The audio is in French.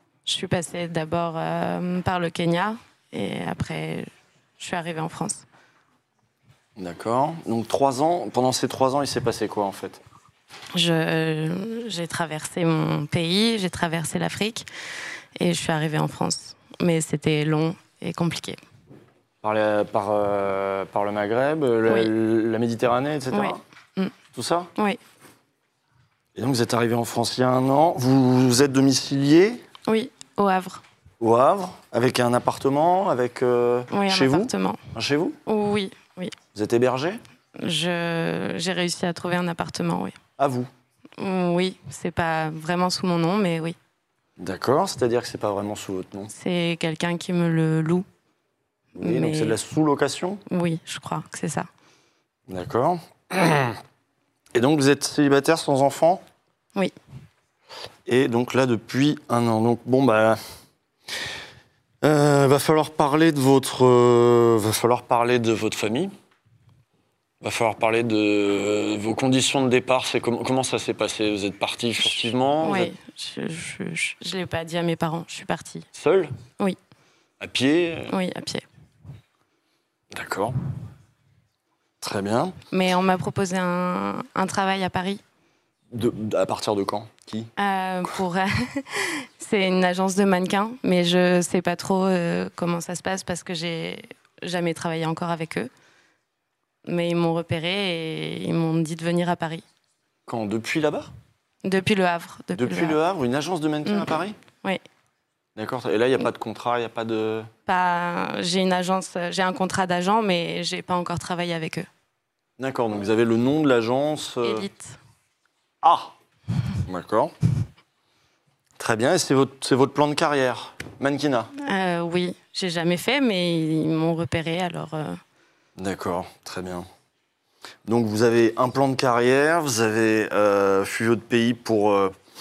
Je suis passée d'abord euh, par le Kenya et après je suis arrivée en France. D'accord. Donc 3 ans, pendant ces 3 ans, il s'est passé quoi en fait Je, euh, j'ai traversé mon pays, j'ai traversé l'Afrique et je suis arrivée en France. Mais c'était long et compliqué. Par, la- par, euh, par le Maghreb, la, la Méditerranée, etc. Oui. Mm. Tout ça Oui, Et donc vous êtes arrivé en France il y a un an, vous, vous êtes domicilié oui, au Havre. au Havre, avec un appartement, avec euh, Oui, un chez vous appartement. Un Chez vous Oui, oui. Vous êtes hébergé Je, j'ai réussi à trouver un appartement, oui. À vous. Oui, c'est pas vraiment sous mon nom, mais oui. D'accord, c'est-à-dire que c'est pas vraiment sous votre nom. C'est quelqu'un qui me le loue. Oui, Donc Mais- c'est de la sous-location Oui, je crois que c'est ça. D'accord. Et donc vous êtes célibataire sans enfant Oui. Et donc là depuis un an. Donc bon bah euh, va falloir parler de votre euh, va falloir parler de votre famille. Va falloir parler de euh, vos conditions de départ. C'est comment comment ça s'est passé Vous êtes parti furtivement Vous oui, êtes je, je, je- je l'ai pas dit à mes parents. Je suis partie. seul Oui. À pied Oui, à pied. D'accord. Très bien. Mais on m'a proposé un, un travail à Paris De- à partir de quand Qui euh, pour. c'est une agence de mannequins, mais je sais pas trop euh, comment ça se passe parce que j'ai jamais travaillé encore avec eux. Mais ils m'ont repéré et ils m'ont dit de venir à Paris. Quand Depuis là-bas Depuis le Havre. Depuis, Depuis le le Havre. Havre, une agence de mannequin Mm. à Paris Oui. D'accord. Et là, il n'y a pas de contrat, il n'y a pas de. Pas- J'ai une agence, j'ai un contrat d'agent, mais j'ai pas encore travaillé avec eux. D'accord, donc vous avez le nom de l'agence. euh, Élite. Ah D'accord. Très bien, et c'est votre, c'est votre plan de carrière Mannequinat Euh, oui, j'ai jamais fait, mais ils m'ont repéré, alors euh, D'accord, très bien. Donc vous avez un plan de carrière, vous avez euh, fui votre pays pour. euh,